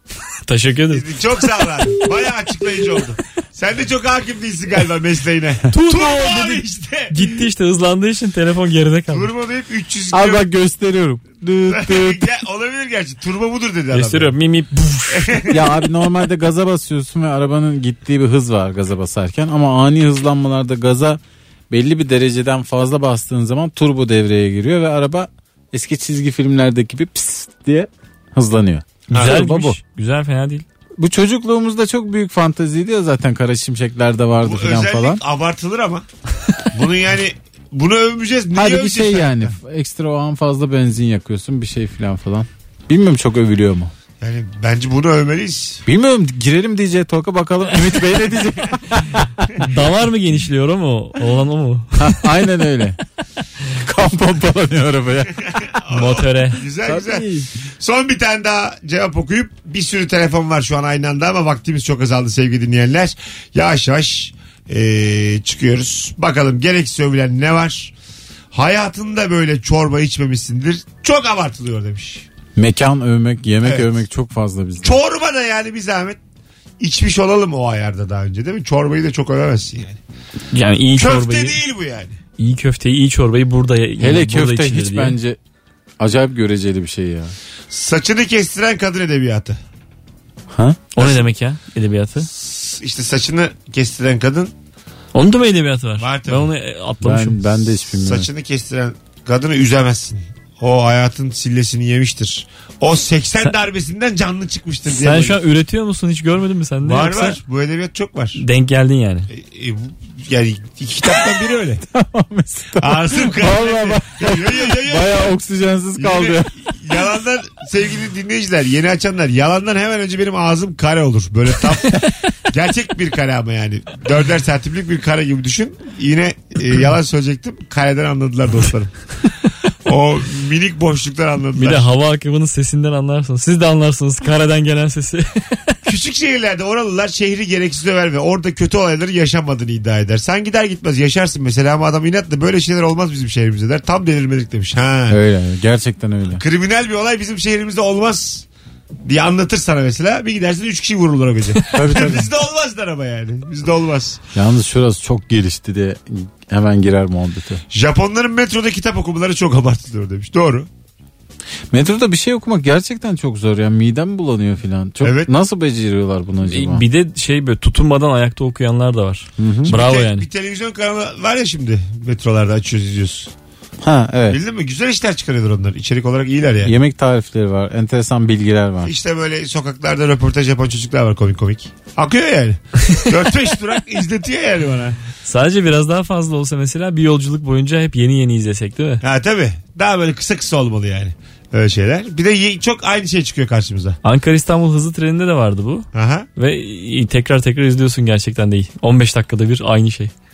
Teşekkür ederim. Çok sağ ol abi. Baya açıklayıcı oldu. Sen de çok hakim değilsin galiba mesleğine. Turbo abi dedi. işte. Gitti işte hızlandığı için telefon geride kaldı. Turbo deyip 300 Abi kilo- bak gösteriyorum. Dıt dıt. Ya, olabilir gerçi. Turbo budur dedi adam. Gösteriyor mimi. ya abi normalde gaza basıyorsun ve arabanın gittiği bir hız var gaza basarken ama ani hızlanmalarda gaza belli bir dereceden fazla bastığın zaman turbo devreye giriyor ve araba eski çizgi filmlerdeki gibi pis diye hızlanıyor. Güzel Turbo bu. Güzel fena değil. Bu çocukluğumuzda çok büyük fanteziydi ya zaten Kara Şimşekler de vardı Bu filan özellik falan. abartılır ama. Bunun yani bunu övmeyeceğiz. Niye Hadi bir öveceğiz şey sen? yani ekstra o an fazla benzin yakıyorsun bir şey filan falan. Bilmiyorum çok övülüyor mu? Yani bence bunu övmeliyiz. Bilmiyorum girelim DJ Talk'a bakalım Ümit Bey ne diyecek? Davar mı genişliyor o mu? Olan o mu? Ha, Aynen öyle. Kan pompalanıyor arabaya. Motöre. Güzel güzel. Tabii. Son bir tane daha cevap okuyup bir sürü telefon var şu an aynı anda ama vaktimiz çok azaldı sevgili dinleyenler. Yavaş yavaş eee, çıkıyoruz. Bakalım gereksiz övülen ne var? Hayatında böyle çorba içmemişsindir. Çok abartılıyor demiş. Mekan övmek, yemek Evet. övmek çok fazla bizde. Çorba da yani bir zahmet. İçmiş olalım o ayarda daha önce değil mi? Çorbayı da çok övemezsin yani. Yani iyi Köfte çorbayı. değil bu yani. iyi köfteyi, iyi çorbayı burada Hele burada köfte içilir hiç diye. bence acayip göreceli bir şey ya. Saçını kestiren kadın edebiyatı. Ha? O ne demek ya edebiyatı? İşte saçını kestiren kadın Onun da mı edebiyatı var? Var tabii. ben onu e, Ben, atlamışım. ben de hiç bilmiyorum. saçını kestiren kadını üzemezsin. O hayatın sillesini yemiştir. O 80 darbesinden canlı çıkmıştır diye. Sen böyle. şu an üretiyor musun hiç görmedin mi sen de? var Yoksa var. Bu edebiyat çok var. Denk geldin yani. E, e, bu- yani iki kitaptan biri öyle. Mesut. Ağzım Vallahi bak Baya bayağı oksijensiz kaldı. ya. Yalandan sevgili dinleyiciler yeni açanlar yalandan hemen önce benim ağzım kare olur. Böyle tam gerçek bir kare ama yani. Dörder santimlik bir kare gibi düşün. Yine e, yalan söyleyecektim. Kareden anladılar dostlarım. o minik boşluktan Bir anladılar. de hava akımının sesinden anlarsınız. Siz de anlarsınız kareden gelen sesi. Küçük şehirlerde oralılar şehri gereksiz över ve orada kötü olayları yaşanmadığını iddia eder. Sen gider gitmez yaşarsın mesela ama adam inatla böyle şeyler olmaz bizim şehrimizde der. Tam delirmedik demiş. Ha. öyle gerçekten öyle. Kriminal bir olay bizim şehrimizde olmaz diye anlatır sana mesela. Bir gidersin 3 kişi vurulur o gece. Tabii, tabii. Bizde olmaz da araba yani. Bizde olmaz. Yalnız şurası çok gelişti diye hemen girer muhabbete. Japonların metroda kitap okumaları çok abartılıyor demiş. Doğru. Metroda bir şey okumak gerçekten çok zor ya. Midem bulanıyor filan. Çok Evet. nasıl beceriyorlar bunu acaba? Bir de şey böyle tutunmadan ayakta okuyanlar da var. Bravo Bir te- yani. Bir televizyon kanalı var ya şimdi metrolarda açıyoruz izliyoruz. Ha evet. Bildin mi? Güzel işler çıkarıyorlar onlar. İçerik olarak iyiler yani. Yemek tarifleri var, enteresan bilgiler var. İşte böyle sokaklarda röportaj yapan çocuklar var komik komik. Akıyor yani. 4-5 durak izletiyor yani bana. Sadece biraz daha fazla olsa mesela bir yolculuk boyunca hep yeni yeni izlesek değil mi? Ha tabii. Daha böyle kısa kısa olmalı yani. Öyle şeyler. Bir de ye- çok aynı şey çıkıyor karşımıza. Ankara İstanbul hızlı treninde de vardı bu. Aha. Ve i- tekrar tekrar izliyorsun gerçekten değil. 15 dakikada bir aynı şey.